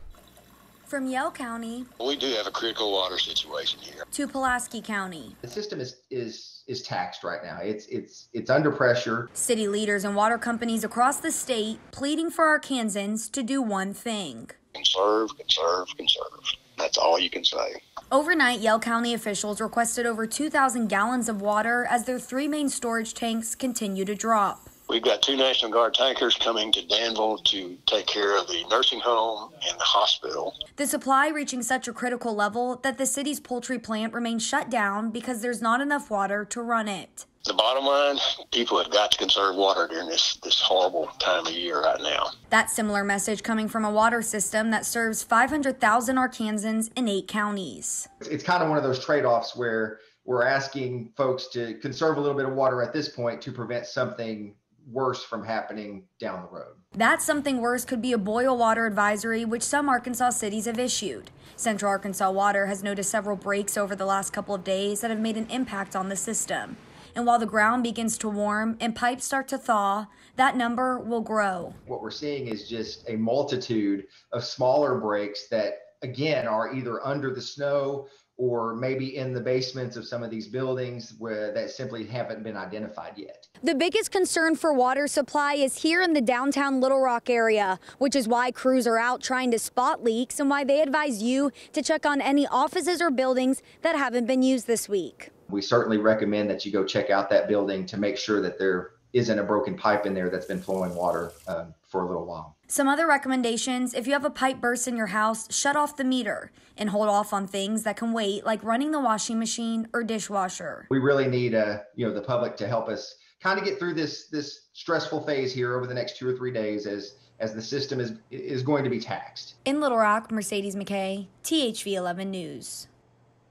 From Yell County. We do have a critical water situation here. To Pulaski County. The system is is is taxed right now. It's it's it's under pressure. City leaders and water companies across the state pleading for Arkansans to do one thing. Conserve, conserve, conserve. That's all you can say. Overnight, Yell County officials requested over 2,000 gallons of water as their three main storage tanks continue to drop. We've got two National Guard tankers coming to Danville to take care of the nursing home and the hospital. The supply reaching such a critical level that the city's poultry plant remains shut down because there's not enough water to run it. The bottom line, people have got to conserve water during this, this horrible time of year right now. That similar message coming from a water system that serves 500,000 Arkansans in eight counties. It's kind of one of those trade offs where we're asking folks to conserve a little bit of water at this point to prevent something worse from happening down the road. That something worse could be a boil water advisory, which some Arkansas cities have issued. Central Arkansas Water has noticed several breaks over the last couple of days that have made an impact on the system. And while the ground begins to warm and pipes start to thaw, that number will grow. What we're seeing is just a multitude of smaller breaks that, again, are either under the snow or maybe in the basements of some of these buildings where that simply haven't been identified yet. The biggest concern for water supply is here in the downtown Little Rock area, which is why crews are out trying to spot leaks and why they advise you to check on any offices or buildings that haven't been used this week. We certainly recommend that you go check out that building to make sure that there isn't a broken pipe in there that's been flowing water um, for a little while. Some other recommendations if you have a pipe burst in your house, shut off the meter and hold off on things that can wait, like running the washing machine or dishwasher. We really need uh, you know the public to help us kind of get through this this stressful phase here over the next two or three days as as the system is is going to be taxed. In Little Rock, Mercedes Mackay, THV 11 News.